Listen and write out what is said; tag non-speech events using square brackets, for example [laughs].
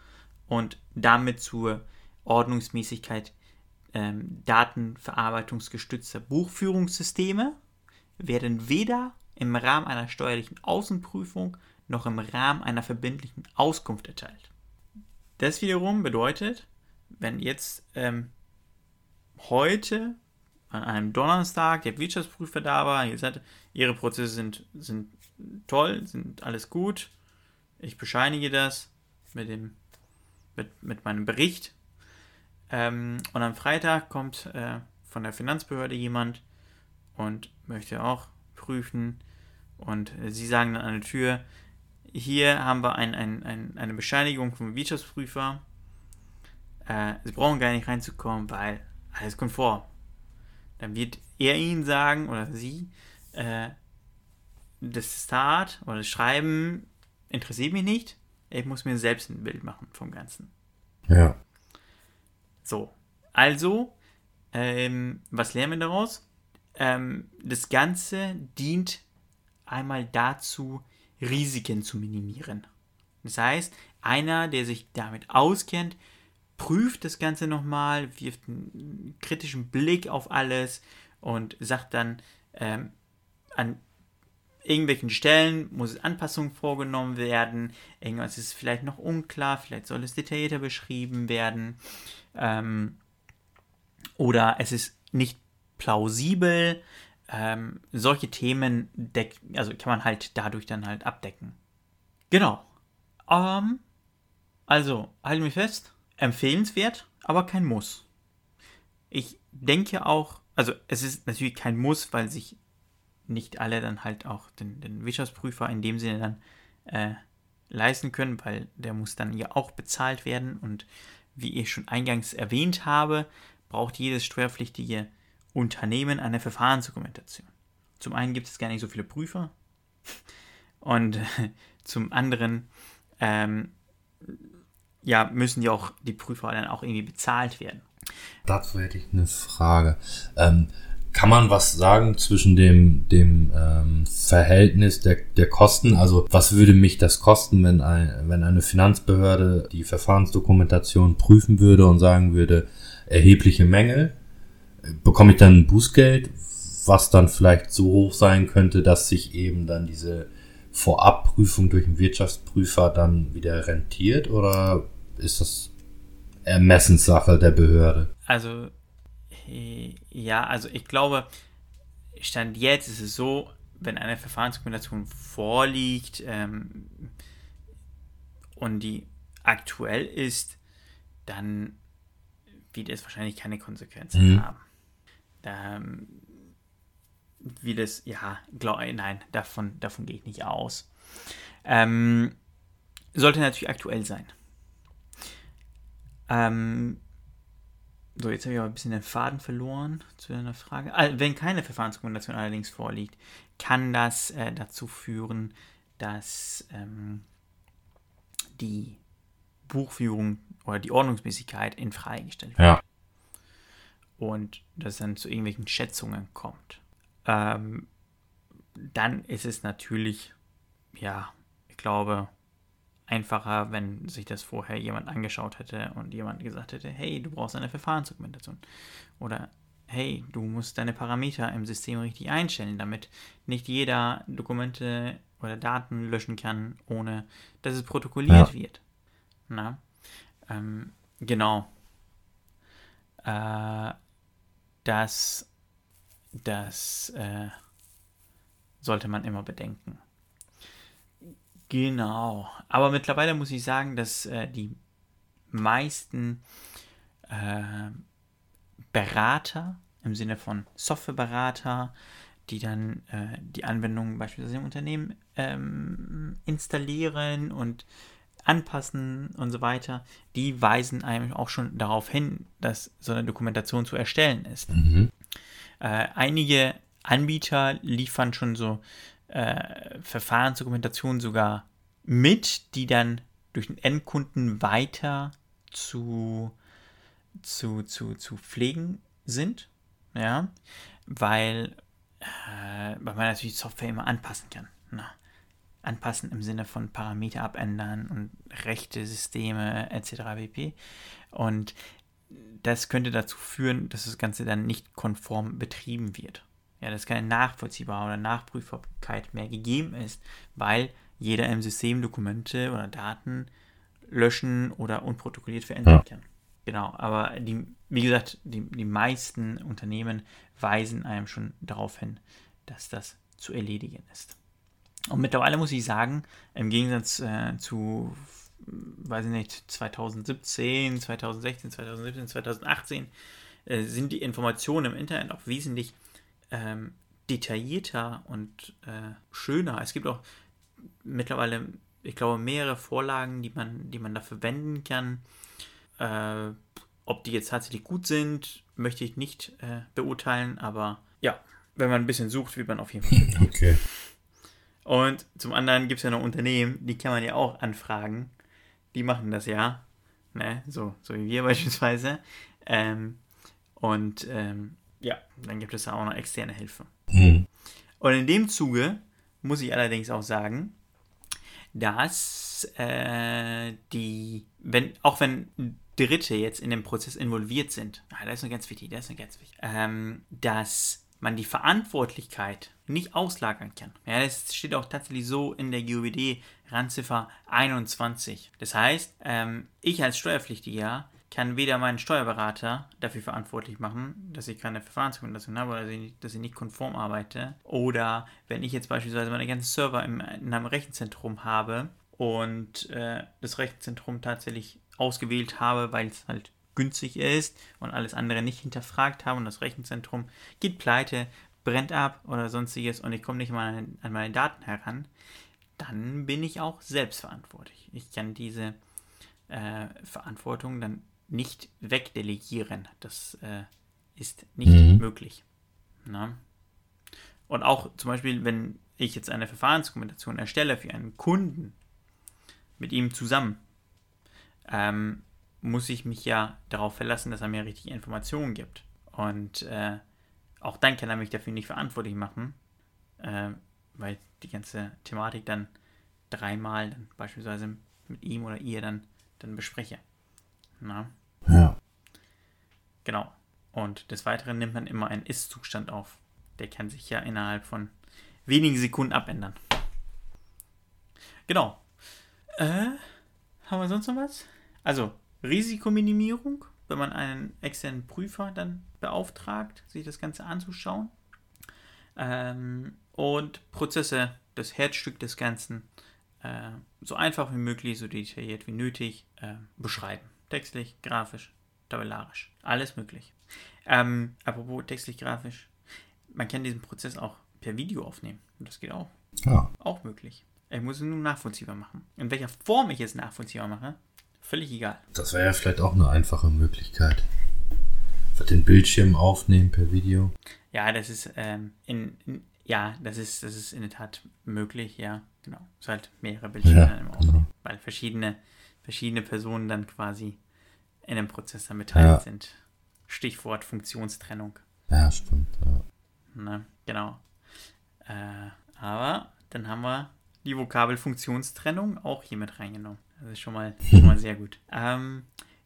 und damit zur Ordnungsmäßigkeit ähm, datenverarbeitungsgestützter Buchführungssysteme werden weder im Rahmen einer steuerlichen Außenprüfung noch im Rahmen einer verbindlichen Auskunft erteilt. Das wiederum bedeutet, wenn jetzt ähm, heute an einem Donnerstag der Wirtschaftsprüfer da war, ihr sagt, ihre Prozesse sind, sind toll, sind alles gut, ich bescheinige das mit, dem, mit, mit meinem Bericht. Ähm, und am Freitag kommt äh, von der Finanzbehörde jemand und möchte auch prüfen. Und sie sagen dann an der Tür, hier haben wir ein, ein, ein, eine Bescheinigung vom Wirtschaftsprüfer. Äh, sie brauchen gar nicht reinzukommen, weil alles konform. Dann wird er ihnen sagen, oder sie, äh, das Start oder das Schreiben interessiert mich nicht. Ich muss mir selbst ein Bild machen vom Ganzen. Ja. So. Also, ähm, was lernen wir daraus? Ähm, das Ganze dient einmal dazu, Risiken zu minimieren. Das heißt, einer, der sich damit auskennt, prüft das Ganze nochmal, wirft einen kritischen Blick auf alles und sagt dann, ähm, an irgendwelchen Stellen muss Anpassungen vorgenommen werden, irgendwas ist vielleicht noch unklar, vielleicht soll es detaillierter beschrieben werden ähm, oder es ist nicht plausibel. Ähm, solche Themen deck, also kann man halt dadurch dann halt abdecken. Genau. Ähm, also, halten wir fest, empfehlenswert, aber kein Muss. Ich denke auch, also es ist natürlich kein Muss, weil sich nicht alle dann halt auch den, den Wirtschaftsprüfer in dem Sinne dann äh, leisten können, weil der muss dann ja auch bezahlt werden und wie ich schon eingangs erwähnt habe, braucht jedes steuerpflichtige Unternehmen eine Verfahrensdokumentation. Zum einen gibt es gar nicht so viele Prüfer und [laughs] zum anderen ähm, ja, müssen ja auch die Prüfer dann auch irgendwie bezahlt werden. Dazu hätte ich eine Frage. Ähm, kann man was sagen zwischen dem, dem ähm, Verhältnis der, der Kosten? Also was würde mich das kosten, wenn, ein, wenn eine Finanzbehörde die Verfahrensdokumentation prüfen würde und sagen würde, erhebliche Mängel? bekomme ich dann ein Bußgeld, was dann vielleicht so hoch sein könnte, dass sich eben dann diese Vorabprüfung durch einen Wirtschaftsprüfer dann wieder rentiert oder ist das Ermessenssache der Behörde. Also, äh, ja, also ich glaube, Stand jetzt ist es so, wenn eine Verfahrensdokumentation vorliegt ähm, und die aktuell ist, dann wird es wahrscheinlich keine Konsequenzen mhm. haben. Da, ähm, wie das, ja, glaub, nein, davon, davon gehe ich nicht aus. Ähm, sollte natürlich aktuell sein. Ähm, so, jetzt habe ich aber ein bisschen den Faden verloren zu deiner Frage. Wenn keine Verfahrensdokumentation allerdings vorliegt, kann das äh, dazu führen, dass ähm, die Buchführung oder die Ordnungsmäßigkeit in Frage gestellt wird. Ja. Und dass dann zu irgendwelchen Schätzungen kommt. Ähm, dann ist es natürlich, ja, ich glaube, einfacher, wenn sich das vorher jemand angeschaut hätte und jemand gesagt hätte, hey, du brauchst eine Verfahrensdokumentation. Oder hey, du musst deine Parameter im System richtig einstellen, damit nicht jeder Dokumente oder Daten löschen kann, ohne dass es protokolliert ja. wird. Na? Ähm, genau. Äh, das das äh, sollte man immer bedenken. Genau. Aber mittlerweile muss ich sagen, dass äh, die meisten äh, Berater im Sinne von Softwareberater, die dann äh, die Anwendungen beispielsweise im Unternehmen ähm, installieren und anpassen und so weiter, die weisen einem auch schon darauf hin, dass so eine Dokumentation zu erstellen ist. Mhm. Äh, einige Anbieter liefern schon so äh, Verfahrensdokumentation sogar mit, die dann durch den Endkunden weiter zu, zu, zu, zu pflegen sind. Ja, weil, äh, weil man natürlich Software immer anpassen kann. Na, ne? anpassen im Sinne von Parameter abändern und rechte Systeme etc. pp. Und das könnte dazu führen, dass das Ganze dann nicht konform betrieben wird. Ja, dass keine nachvollziehbare oder Nachprüfbarkeit mehr gegeben ist, weil jeder im System Dokumente oder Daten löschen oder unprotokolliert verändern ja. kann. Genau, aber die, wie gesagt, die, die meisten Unternehmen weisen einem schon darauf hin, dass das zu erledigen ist. Und mittlerweile muss ich sagen, im Gegensatz äh, zu weiß ich nicht, 2017, 2016, 2017, 2018 äh, sind die Informationen im Internet auch wesentlich ähm, detaillierter und äh, schöner. Es gibt auch mittlerweile, ich glaube, mehrere Vorlagen, die man, die man dafür verwenden kann. Äh, ob die jetzt tatsächlich gut sind, möchte ich nicht äh, beurteilen, aber ja, wenn man ein bisschen sucht, wird man auf jeden Fall. [laughs] Okay. Und zum anderen gibt es ja noch Unternehmen, die kann man ja auch anfragen die machen das ja, ne? so, so wie wir beispielsweise. Ähm, und ähm, ja, dann gibt es da auch noch externe Hilfe. Mhm. Und in dem Zuge muss ich allerdings auch sagen, dass äh, die, wenn, auch wenn Dritte jetzt in dem Prozess involviert sind, ah, das ist nur ganz wichtig, das ist nur ganz wichtig, ähm, dass man die Verantwortlichkeit nicht auslagern kann. Ja, das steht auch tatsächlich so in der GUBD Randziffer 21. Das heißt, ähm, ich als Steuerpflichtiger kann weder meinen Steuerberater dafür verantwortlich machen, dass ich keine Verfahrensdokumentation habe oder dass ich, nicht, dass ich nicht konform arbeite. Oder wenn ich jetzt beispielsweise meine ganzen Server im, in einem Rechenzentrum habe und äh, das Rechenzentrum tatsächlich ausgewählt habe, weil es halt günstig ist und alles andere nicht hinterfragt habe und das Rechenzentrum geht pleite, brennt ab oder sonstiges und ich komme nicht mal an meine Daten heran, dann bin ich auch selbstverantwortlich. Ich kann diese äh, Verantwortung dann nicht wegdelegieren. Das äh, ist nicht mhm. möglich. Na? Und auch zum Beispiel, wenn ich jetzt eine Verfahrensdokumentation erstelle für einen Kunden mit ihm zusammen, ähm, muss ich mich ja darauf verlassen, dass er mir richtige Informationen gibt. Und äh, auch dann kann er mich dafür nicht verantwortlich machen, äh, weil die ganze Thematik dann dreimal dann beispielsweise mit ihm oder ihr dann, dann bespreche. Na? Ja. Genau. Und des Weiteren nimmt man immer einen Ist-Zustand auf. Der kann sich ja innerhalb von wenigen Sekunden abändern. Genau. Äh, haben wir sonst noch was? Also, Risikominimierung, wenn man einen externen Prüfer dann beauftragt, sich das Ganze anzuschauen. Ähm, und Prozesse, das Herzstück des Ganzen, äh, so einfach wie möglich, so detailliert wie nötig äh, beschreiben. Textlich, grafisch, tabellarisch. Alles möglich. Ähm, apropos textlich, grafisch. Man kann diesen Prozess auch per Video aufnehmen. Und das geht auch. Ja. Auch möglich. Ich muss es nur nachvollziehbar machen. In welcher Form ich es nachvollziehbar mache, völlig egal. Das wäre ja vielleicht auch eine einfache Möglichkeit. Wird den Bildschirm aufnehmen per Video. Ja, das ist ähm, in, in, ja, das ist, das ist in der Tat möglich, ja, genau. Es ist halt mehrere Bildschirme Ja, im Aufnehmen, genau. weil verschiedene, verschiedene Personen dann quasi in dem Prozess dann beteiligt Ja. sind. Stichwort Funktionstrennung. Ja, stimmt. Ja. Ne? Genau. Äh, aber dann haben wir die Vokabelfunktionstrennung auch hier mit reingenommen. Das ist schon mal, [laughs] schon mal sehr gut. Ähm,